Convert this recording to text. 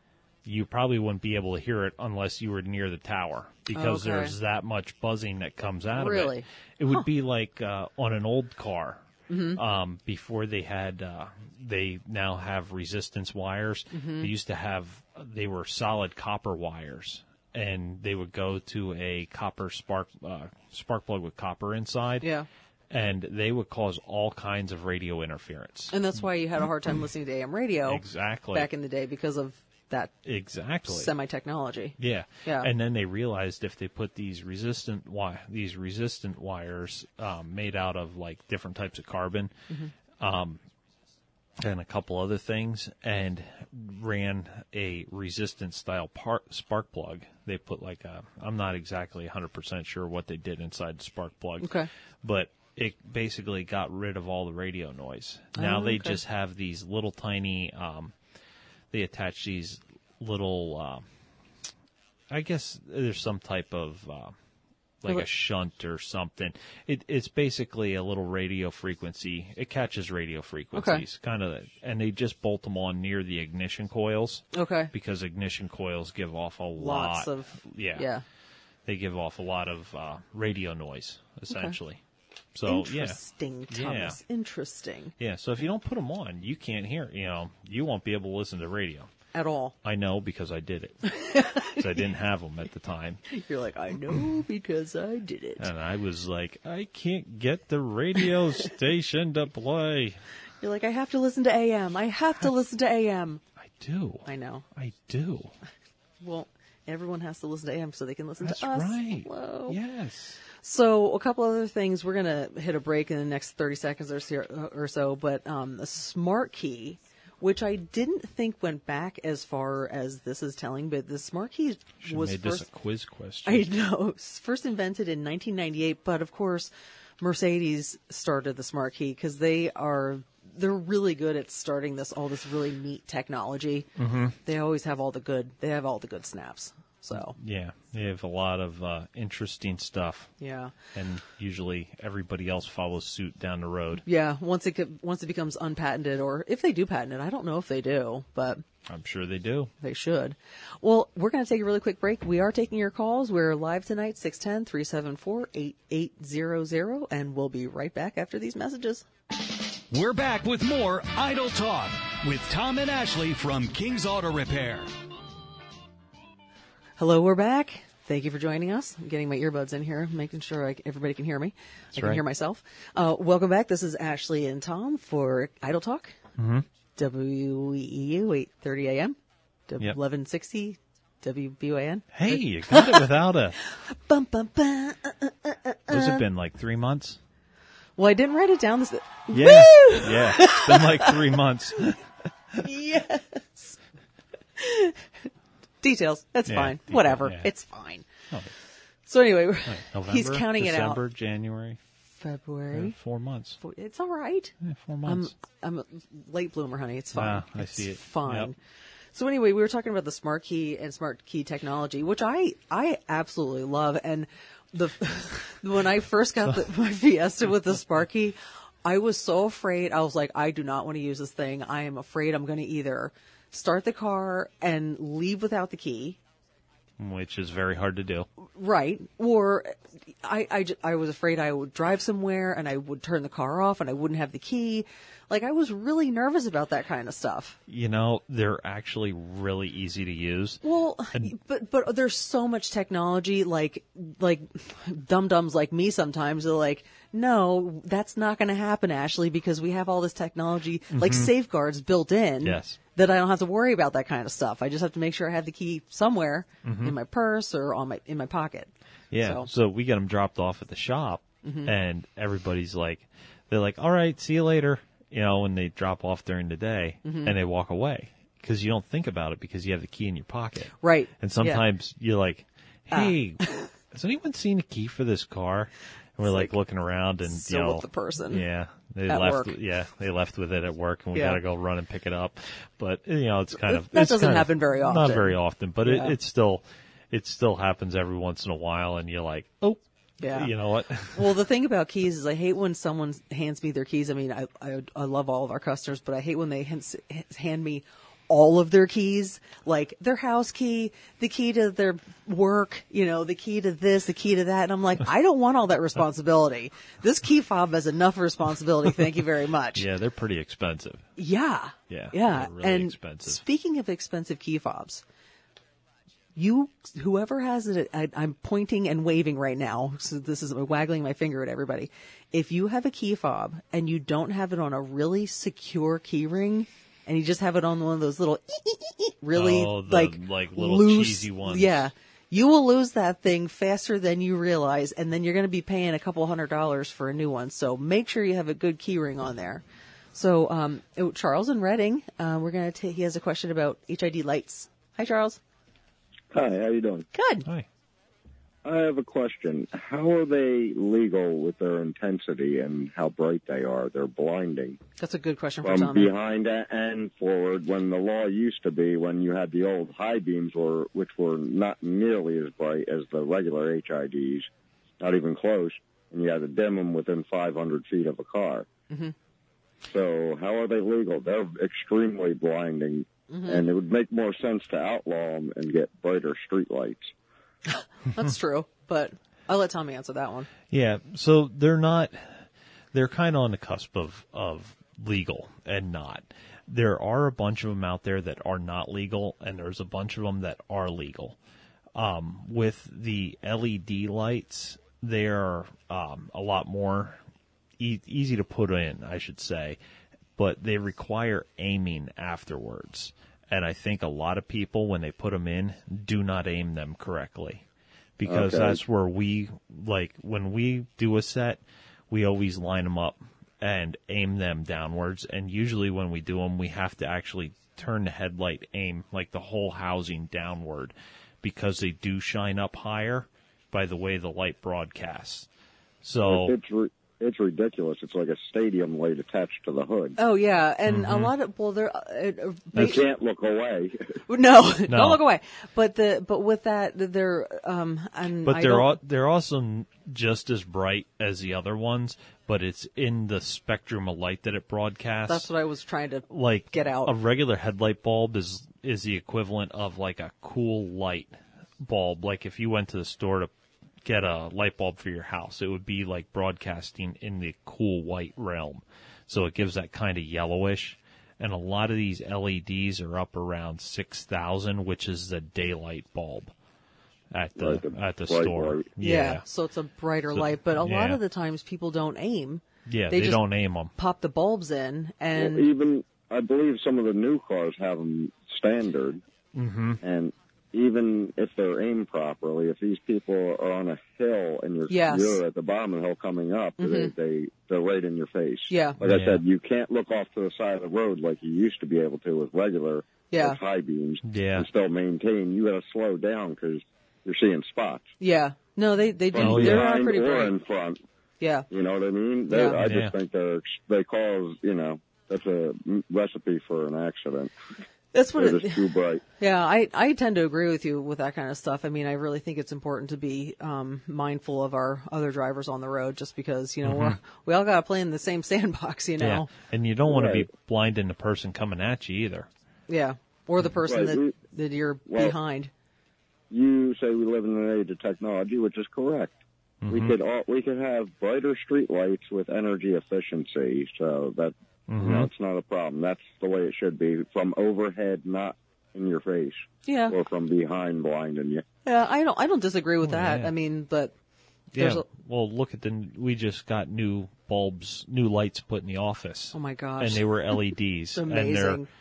you probably wouldn't be able to hear it unless you were near the tower because Okay. there's that much buzzing that comes out of Really? it. It would be like uh, on an old car. Mm-hmm. Um, before they had, uh, they now have resistance wires. Mm-hmm. They used to have, they were solid copper wires, and they would go to a copper spark uh, spark plug with copper inside. Yeah. and they would cause all kinds of radio interference. and that's why you had a hard time listening to AM radio Exactly. back in the day because of that Exactly. semi technology. yeah. Yeah. And then they realized if they put these resistant wi- these resistant wires um, made out of like different types of carbon, Mm-hmm. um, and a couple other things, and ran a resistant style par- spark plug. They put like a I'm not exactly 100 percent sure what they did inside the spark plug. Okay. But it basically got rid of all the radio noise. Now Oh, they okay. just have these little tiny. Um, they attach these little uh, i guess there's some type of uh, like Well, a shunt or something it, it's basically a little radio frequency it catches radio frequencies kind of and they just bolt them on near the ignition coils Okay. because ignition coils give off a Lots lot of yeah, yeah. they give off a lot of uh, radio noise essentially so yeah Interesting, Yeah. Thomas. Interesting yeah so if you don't put them on you can't hear you know you won't be able to listen to radio at all. I know because I did it. 'Cause I didn't have them at the time. You're like, I know because I did it. And I was like, I can't get the radio station to play. You're like, I have to listen to AM. I have to listen to AM. I do. I know. I do. Well, everyone has to listen to AM so they can listen That's to us. right. Hello. Yes. So, a couple other things. We're going to hit a break in the next 30 seconds or so, or so but um, a smart key, which I didn't think went back as far as this is telling, but the smart key Should was made first. this a quiz question. I know. It was first invented in 1998, but of course, Mercedes started the smart key because they are they're really good at starting this all this really neat technology. Mm-hmm. They always have all the good. They have all the good snaps. So yeah. They have a lot of uh, interesting stuff. yeah, And usually everybody else follows suit down the road. yeah. Once it co- once it becomes unpatented, or if they do patent it, I don't know if they do, but I'm sure they do. They should. Well, we're going to take a really quick break. We are taking your calls. We're live tonight, 610 374 8800, and we'll be right back after these messages. We're back with more Idle Talk with Tom and Ashley from King's Auto Repair. Hello, we're back. Thank you for joining us. I'm getting my earbuds in here, making sure I, everybody can hear me. I can right. hear myself. Uh, welcome back. This is Ashley and Tom for Idle Talk. Mm-hmm. WEEU, 830 AM, W- Yep. 1160 WBUAN. Hey, you got it without a. Bum, bum, bum. What's Uh, it been, like three months? Well, I didn't write it down. This Yeah. Yeah. It's been like three months. yes. Details. That's Yeah, fine. detail, Whatever. yeah. It's fine. Oh, So anyway, we're- November, he's counting December, it out. January, February. four months. It's all right. Yeah, four I'm months. I'm a late bloomer, honey. It's fine. Ah, I It's see it. Fine. Yep. So anyway, we were talking about the smart key and smart key technology, which I I absolutely love. And the when I first got the, my Fiesta with the smart key, I was so afraid. I was like, I do not want to use this thing. I am afraid I'm going to either start the car and leave without the key, Um, which is very hard to do. Right. Or I, I, ju- I was afraid I would drive somewhere and I would turn the car off and I wouldn't have the key. Like I was really nervous about that kind of stuff. You know, they're actually really easy to use. Well, And- but but there's so much technology. Like like dum dums like me sometimes are like, no, that's not going to happen, Ashley, because we have all this technology like safeguards built in. Mm-hmm. Yes. That I don't have to worry about that kind of stuff. I just have to make sure I have the key somewhere in my purse or on my in my pocket. Mm-hmm. Yeah. So, So- we get them dropped off at the shop, and everybody's like, they're like, all right, see you later. You know, when they drop off during the day and they walk away because you don't think about it because you have the key in your pocket. Right. And Yeah. sometimes you're like, hey, has anyone seen a key for this car? And we're It's like, like, looking around and still you know, with the person. Yeah, they at left. work. Yeah, they left with it at work, and we Yeah. gotta go run and pick it up. But you know, it's kind of That it's doesn't kind of- happen very Not often. very often, but Yeah. it, it still it still happens every once in a while, and you're like, oh, Yeah. you know what? Well, the thing about keys is I hate when someone hands me their keys. I mean, I, I, I love all of our customers, but I hate when they hand, hand me all of their keys, like their house key, the key to their work, you know, the key to this, the key to that. And I'm like, I don't want all that responsibility. This key fob has enough responsibility. Thank you very much. yeah, they're pretty expensive. Yeah. Yeah, Yeah. they're really and expensive. speaking of expensive key fobs, you, whoever has it, I, I'm pointing and waving right now. So this is I'm waggling my finger at everybody. If you have a key fob and you don't have it on a really secure key ring, and you just have it on one of those little really Oh, the, like like, little loose, cheesy ones. Yeah, you will lose that thing faster than you realize, and then you're going to be paying a couple hundred dollars for a new one. So make sure you have a good key ring on there. So um, oh, Charles in Reading, uh, we're going to. He has a question about HID lights. Hi, Charles. Hi, how you doing? Good. Hi. I have a question. How are they legal with their intensity and how bright they are? They're blinding That's a good question for from Tommy. behind and forward. When the law used to be, when you had the old high beams, were which were not nearly as bright as the regular HIDs, not even close, and you had to dim them within 500 feet of a car. So how are they legal? They're extremely blinding, and it would make more sense to outlaw them and get brighter street lights. That's true, but I'll let Tommy answer that one. Yeah, so they're not. They're kind of on the cusp of of legal and not. There are a bunch of them out there that are not legal, and there's a bunch of them that are legal. Um, with the LED lights, they are um, a lot more e- easy to put in, I should say, but they require aiming afterwards. And I think a lot of people, when they put them in, do not aim them correctly because Okay. that's where we like when we do a set, we always line them up and aim them downwards. And usually when we do them, we have to actually turn the headlight aim like the whole housing downward because they do shine up higher by the way the light broadcasts. So It's ri- it's ridiculous. It's like a stadium light attached to the hood. Oh yeah, and a lot of well, there. Uh, uh, You can't look away. No, No. don't look away. But the but with that, they're um. And But I they're don't- all, they're also n- just as bright as the other ones, but it's in the spectrum of light that it broadcasts. That's what I was trying to like get out. a regular headlight bulb is is the equivalent of like a cool light bulb. Like if you went to the store to get a light bulb for your house, it would be like broadcasting in the cool white realm. So it gives that kind of yellowish. And a lot of these LEDs are up around six thousand, which is the daylight bulb at the Right, the at the bright store. light. yeah. So it's a brighter light, but a lot yeah. of the times people don't aim. Yeah, They they, just- don't aim them. Pop the bulbs in, and even I believe some of the new cars have them standard, mm-hmm. and even if they're aimed properly, if these people are on a hill and you're Yes. Mm-hmm. you're at the bottom of the hill coming up, they, they they're right in your face. Yeah. like Yeah. I said, you can't look off to the side of the road like you used to be able to with regular Yeah. those high beams. Yeah. and still maintain. You got to slow down because you're seeing spots. yeah, no, they they do. Oh, they yeah. are Behind pretty or bright. in front. Yeah, You know what I mean? Yeah. They I just Yeah. think they're they cause you know that's a m- recipe for an accident. that's what They're it. just too bright. Yeah, I, I tend to agree with you with that kind of stuff. I mean, I really think it's important to be um, mindful of our other drivers on the road, just because you know we're Mm-hmm. we all got to play in the same sandbox, you know. And you don't want to Right. be blinding the person coming at you either. Yeah, or the person Right, that we- that you're well- behind. You say we live in an age of technology, which is correct. We Mm-hmm. could all, we could have brighter street lights with energy efficiency, so that you Mm-hmm. know it's not a problem. That's the way it should be from overhead, not in your face, Yeah, or from behind blinding you. yeah. I don't I don't disagree with that. Oh, yeah. I mean, but there's Yeah. a, well, look at the. We just got new bulbs, new lights put in the office. Oh my gosh. And they were LEDs. And they're amazing.